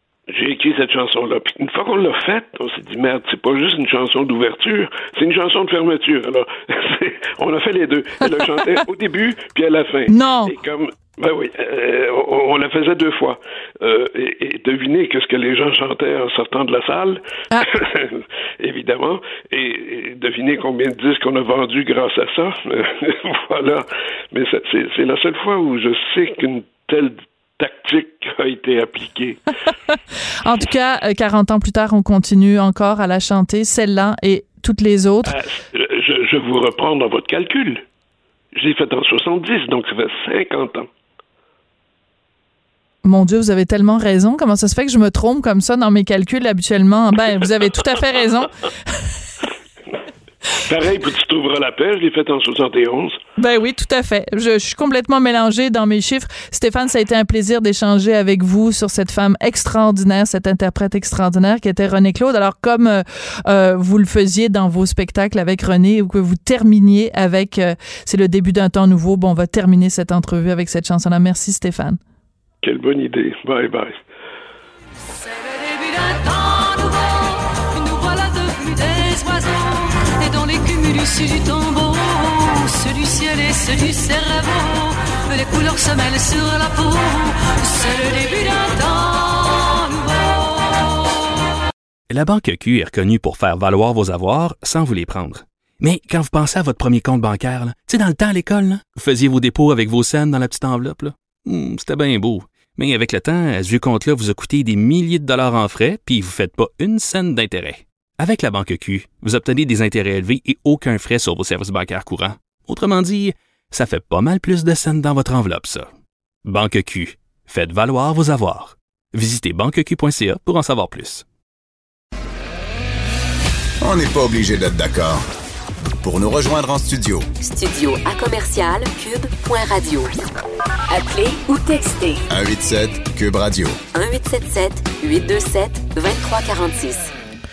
j'ai écrit cette chanson-là. Puis une fois qu'on l'a faite, on s'est dit merde, c'est pas juste une chanson d'ouverture, c'est une chanson de fermeture. Alors, on a fait les deux. Elle a chanté au début puis à la fin. Non. Et comme ben oui, euh, on, la faisait deux fois. Euh, et, et devinez que ce que les gens chantaient en sortant de la salle, évidemment, et, et devinez combien de disques on a vendus grâce à ça. voilà. Mais c'est la seule fois où je sais qu'une telle tactique a été appliquée. En tout cas, euh, 40 ans plus tard, on continue encore à la chanter, celle-là et toutes les autres. Ah, je, je vous reprends dans votre calcul. Je l'ai faite en 70, donc ça fait 50 ans. Mon Dieu, vous avez tellement raison. Comment ça se fait que je me trompe comme ça dans mes calculs habituellement? Ben, vous avez tout à fait raison. Pareil, puis tu trouveras la paix, je l'ai faite en 71. Ben oui, tout à fait. Je, je suis complètement mélangée dans mes chiffres. Stéphane, ça a été un plaisir d'échanger avec vous sur cette femme extraordinaire, cette interprète extraordinaire qui était René Claude. Alors, comme euh, euh, vous le faisiez dans vos spectacles avec René ou que vous terminiez avec euh, C'est le début d'un temps nouveau, bon, on va terminer cette entrevue avec cette chanson-là. Merci, Stéphane. Quelle bonne idée. Bye bye. début d'un temps nouveau, nous voilà devenus des oiseaux, et dans les cumulus du tombeau, ceux du ciel et ceux du cerveau, les couleurs se mêlent sur la peau, c'est le début d'un temps nouveau. La Banque Q est reconnue pour faire valoir vos avoirs sans vous les prendre. Mais quand vous pensez à votre premier compte bancaire, tu sais, dans le temps à l'école, là, vous faisiez vos dépôts avec vos scènes dans la petite enveloppe. là. Hmm, C'était bien beau. Mais avec le temps, à ce compte-là vous a coûté des milliers de dollars en frais, puis vous ne faites pas une scène d'intérêt. Avec la Banque Q, vous obtenez des intérêts élevés et aucun frais sur vos services bancaires courants. Autrement dit, ça fait pas mal plus de scènes dans votre enveloppe, ça. Banque Q. Faites valoir vos avoirs. Visitez banqueq.ca pour en savoir plus. On n'est pas obligé d'être d'accord. Pour nous rejoindre en studio, Studio à commercial cube.radio. Appelez ou textez 187 Cube Radio. 1877 827 2346.